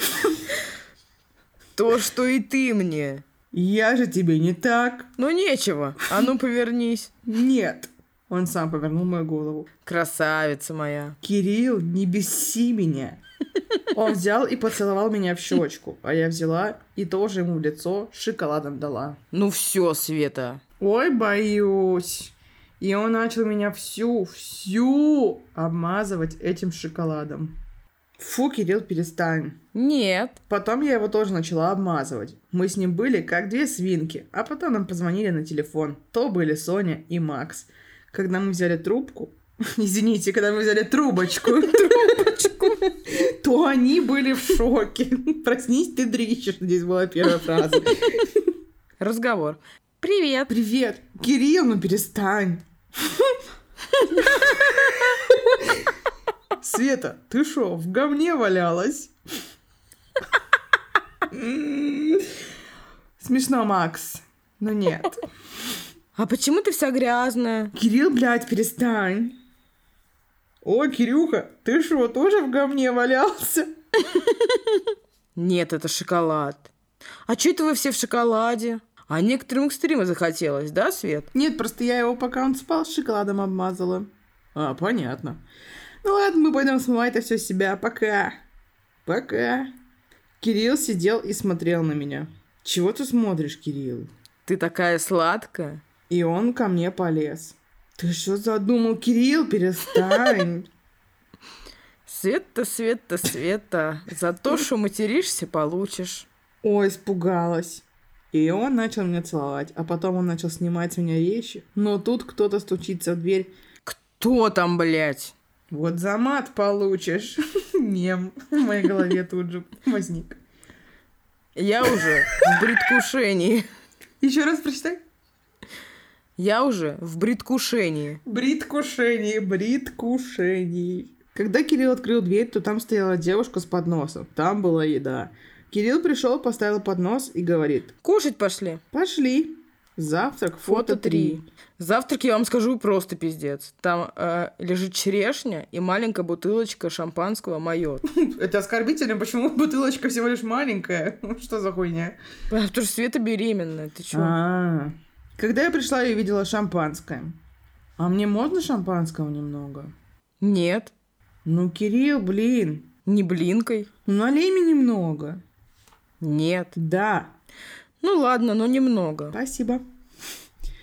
То, что и ты мне. Я же тебе не так. Ну нечего. А ну повернись. Нет. Он сам повернул мою голову. Красавица моя. Кирилл, не беси меня. Он взял и поцеловал меня в щечку, а я взяла и тоже ему в лицо шоколадом дала. Ну все, Света. Ой, боюсь. И он начал меня всю, всю обмазывать этим шоколадом. Фу, Кирилл, перестань. Нет. Потом я его тоже начала обмазывать. Мы с ним были как две свинки, а потом нам позвонили на телефон. То были Соня и Макс. Когда мы взяли трубку, извините, когда мы взяли трубочку, трубочку, то они были в шоке. Проснись, ты дрищешь, здесь была первая фраза. Разговор. Привет. Привет, Кирилл, ну перестань. Света, ты шо, в говне валялась? М. Смешно, Макс. Но нет. А почему ты вся грязная? Кирилл, блядь, перестань. О, Кирюха, ты шо, тоже в говне валялся? Нет, это шоколад. А че это вы все в шоколаде? А некоторым экстрима захотелось, да, Свет? Нет, просто я его, пока он спал, шоколадом обмазала. А, понятно. Ну ладно, мы пойдем смывать это все с себя. Пока. Пока. Кирилл сидел и смотрел на меня. Чего ты смотришь, Кирилл? Ты такая сладкая. И он ко мне полез. Ты что задумал, Кирилл? Перестань. Света, Света, Света. За то, что материшься, получишь. Ой, испугалась. И он начал меня целовать, а потом он начал снимать с меня вещи. Но тут кто-то стучится в дверь. Кто там, блядь? Вот за мат получишь. Мем в моей голове тут же возник. Я уже в предвкушении. Еще раз прочитай. Я уже в предвкушении. Брит-кушений, брит-кушений. Когда Кирилл открыл дверь, то там стояла девушка с подносом. Там была еда. Кирилл пришел, поставил поднос и говорит. Кушать пошли. Пошли. Завтрак, фото Фото три. три. Завтрак, я вам скажу, просто пиздец. Там э, лежит черешня и маленькая бутылочка шампанского майот. Это оскорбительно, почему бутылочка всего лишь маленькая? Ну, Что за хуйня? Потому что Света беременная, ты чё? А. Когда я пришла, я видела шампанское. А мне можно шампанского немного? Нет, Ну, Кирилл, блин, не блинкой. ну налей мне немного. Нет. Да, Ну ладно, но немного. Спасибо.